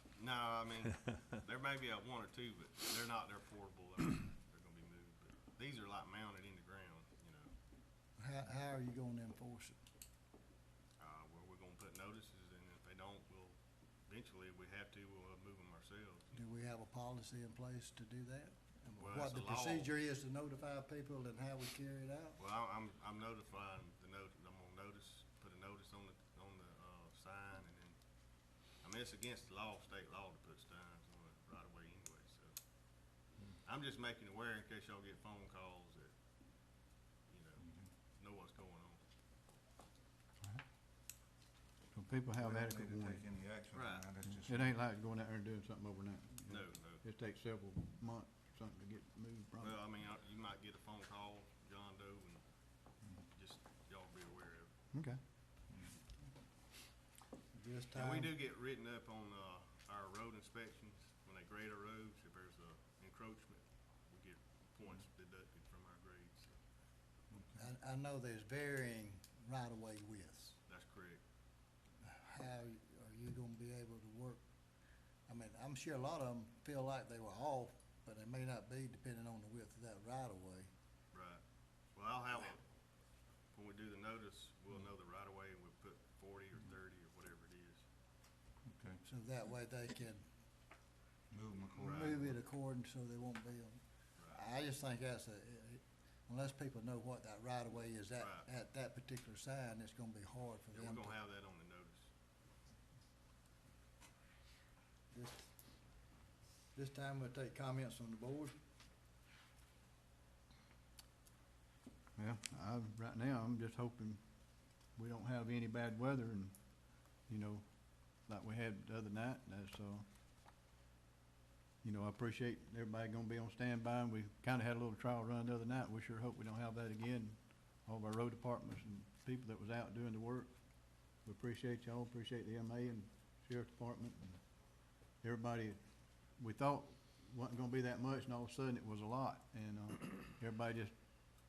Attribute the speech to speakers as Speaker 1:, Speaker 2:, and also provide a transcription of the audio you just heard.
Speaker 1: No, I mean, there may be a one or two, but they're not, they're portable, they're, they're gonna be moved, but these are like mounted in the ground, you know.
Speaker 2: How, how are you gonna enforce it?
Speaker 1: Uh, where we're gonna put notices, and if they don't, we'll, eventually, if we have to, we'll uh, move them ourselves.
Speaker 2: Do we have a policy in place to do that? And
Speaker 1: Well,
Speaker 2: What
Speaker 1: that's
Speaker 2: the
Speaker 1: the law.
Speaker 2: procedure is to notify people and how we carry it out?
Speaker 1: Well, I- I'm, I'm notifying the notice, I'm gonna notice, put a notice on the, on the, uh, sign, and then, I mean, it's against the law, state law, to put signs on it right away anyway, so. I'm just making aware in case y'all get phone calls that, you know, know what's going on.
Speaker 3: So people have adequate
Speaker 4: We don't need
Speaker 3: warning.
Speaker 4: to take any action
Speaker 1: Right.
Speaker 4: on that, that's just.
Speaker 3: It ain't like going out there and doing something overnight.
Speaker 1: No, no.
Speaker 3: It takes several months, or something to get moved from.
Speaker 1: Well, I mean, I- you might get a phone call, John Doe, and just y'all be aware of. it.
Speaker 3: Okay.
Speaker 2: This
Speaker 1: And we
Speaker 2: time,
Speaker 1: do get written up on, uh, our road inspections, when they grade our roads, if there's a encroachment, we get points deducted from our grades, so
Speaker 2: I, I know there's varying right-of-way widths.
Speaker 1: that's correct.
Speaker 2: How are you gonna be able to work? I mean, I'm sure a lot of them feel like they were off, but they may not be depending on the width of that right-of-way.
Speaker 1: Right. Well, I'll have a, when we do the notice, we'll know the right of way and we'll put forty or thirty or whatever it is.
Speaker 4: Okay,
Speaker 2: So that way they can
Speaker 4: move them according.
Speaker 2: move it according so they won't be on.
Speaker 1: Right.
Speaker 2: I just think that's a, unless people know what that right of way is at,
Speaker 1: Right.
Speaker 2: at that particular sign, it's gonna be hard for
Speaker 1: And
Speaker 2: them.
Speaker 1: we're gonna
Speaker 2: to-
Speaker 1: have that on the notice.
Speaker 2: This this time we'll take comments from the board.
Speaker 3: Well, I, right now, I'm just hoping we don't have any bad weather and, you know, like we had the other night, that's, uh, you know, I appreciate everybody gonna be on standby, and we kinda had a little trial run the other night, we sure hope we don't have that again. All of our road departments and people that was out doing the work, we appreciate y'all, appreciate the MA and Sheriff's Department and everybody. We thought wasn't gonna be that much, and all of a sudden it was a lot, and, uh, everybody just